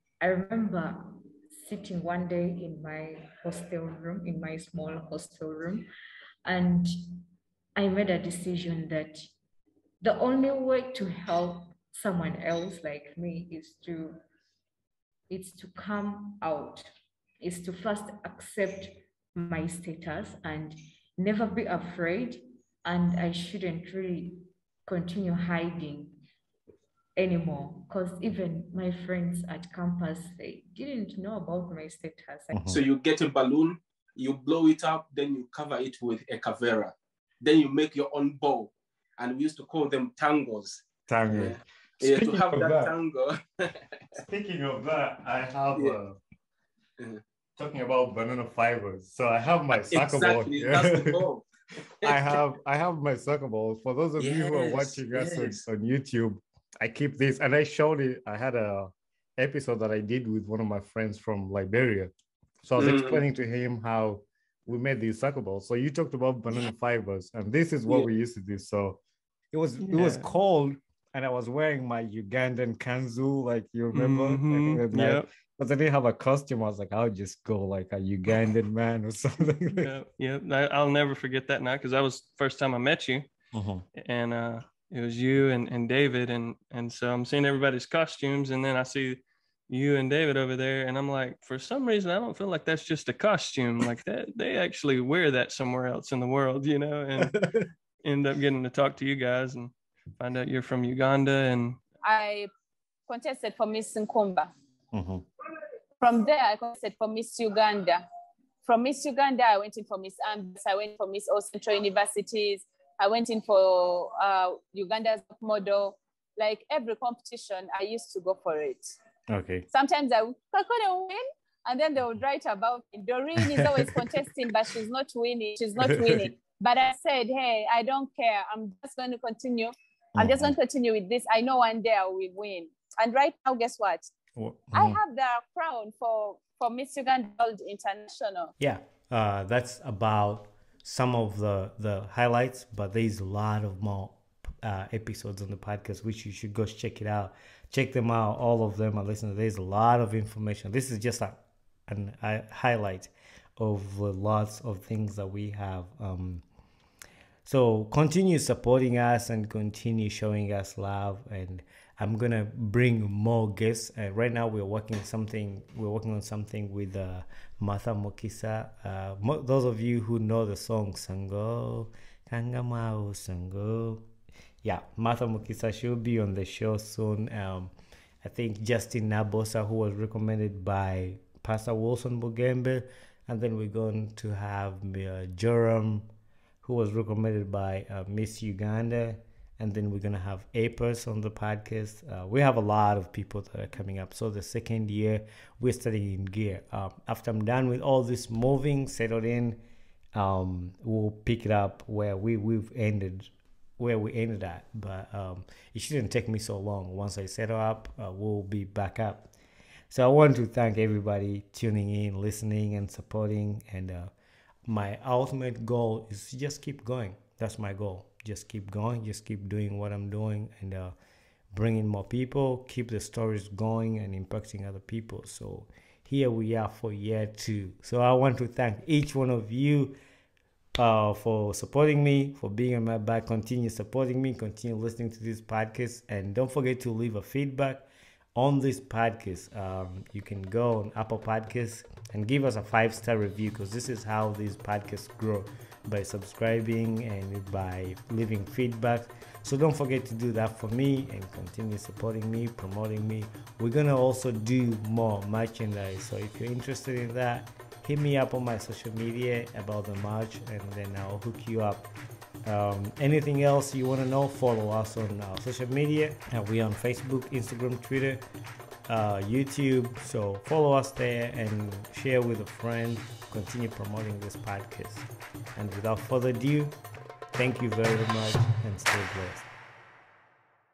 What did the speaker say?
I remember sitting one day in my hostel room, in my small hostel room, and I made a decision that the only way to help someone else like me is to it's to come out, is to first accept my status and never be afraid. And I shouldn't really continue hiding anymore because even my friends at campus they didn't know about my status. Mhm. So you get a balloon, you blow it up, then you cover it with a cavera. Then you make your own bow. And we used to call them tangos. Tango. Yeah. Yeah, to Speaking have of that, that- tango. Speaking of that, I have Yeah. uh, talking about banana fibers. So I have my soccer ball. exactly, here. that's the goal. I have I have my soccer ball. For those of you who are Yes, watching us on- on, YouTube, I keep this and I showed it. I had a episode that I did with one of my friends from Liberia. So I was Mm. explaining to him how we made these soccer balls. So you talked about banana fibers, and this is what Yeah. we used to do. So it was it was Yeah. And I was wearing my Ugandan kanzu, like you remember. Mhm, it was nice. I didn't have a costume. I was like, I'll just go like a Ugandan man or something. yeah, yep. I, I'll never forget that night because that was the first time I met you, Mhm. and uh, it was you and, and David, and and so I'm seeing everybody's costumes, and then I see you and David over there, and I'm like, for some reason, I don't feel like that's just a costume. Like that, they actually wear that somewhere else in the world, you know, and end up getting to talk to you guys and find out you're from Uganda, and I contested for Miss Nkumba. Mhm. From there, I contested for Miss Uganda. From Miss Uganda, I went in for Miss Ambas. I went for Miss All Central Universities. I went in for uh, Uganda's model. Like every competition, I used to go for it. Okay. Sometimes I, I couldn't win, and then they would write about me. Doreen is always contesting, but she's not winning. She's not winning. But I said, hey, I don't care. I'm just going to continue. I'm just going to continue with this. I know one day I will win. And right now, guess what? Wha- I have the crown for for Miss Uganda World International. Yeah, uh, that's about some of the the highlights, but there's a lot of more uh, episodes on the podcast, which you should go check it out. Check them out, all of them. And listen, there's a lot of information. This is just a an a highlight of lots of things that we have. Um, so continue supporting us and continue showing us love. And I'm gonna bring more guests. Uh, right now, we're working something. We're working on something with uh, Martha Mokisa. Uh, mo- those of you who know the song Sango, Kangamao Sango. Yeah, Martha Mokisa she'll be on the show soon. Um, I think Justin Nabosa, who was recommended by Pastor Wilson Bugembe, and then we're going to have uh, Joram who was recommended by uh, Miss Uganda. And then we're going to have Apers on the podcast. Uh, we have a lot of people that are coming up. So the second year, we're studying in gear. Uh, after I'm done with all this moving, settled in, um, we'll pick it up where we, we've ended, where we ended at. But um, it shouldn't take me so long. Once I settle up, uh, we'll be back up. So I want to thank everybody tuning in, listening, and supporting. And uh, my ultimate goal is just keep going. That's my goal. Just keep going. Just keep doing what I'm doing, and uh, bringing more people. Keep the stories going and impacting other people. So here we are for year two. So I want to thank each one of you uh, for supporting me, for being on my back. Continue supporting me. Continue listening to this podcast, and don't forget to leave a feedback on this podcast. Um, you can go on Apple Podcasts and give us a five star review because this is how these podcasts grow by subscribing and by leaving feedback. So don't forget to do that for me and continue supporting me, promoting me. We're gonna also do more merchandise. So if you're interested in that, hit me up on my social media about the merch and then I'll hook you up. Um, anything else you want to know, follow us on our social media. Uh, we on Facebook, Instagram, Twitter, uh, YouTube. So follow us there and share with a friend. Continue promoting this podcast. And without further ado, thank you very much and stay blessed.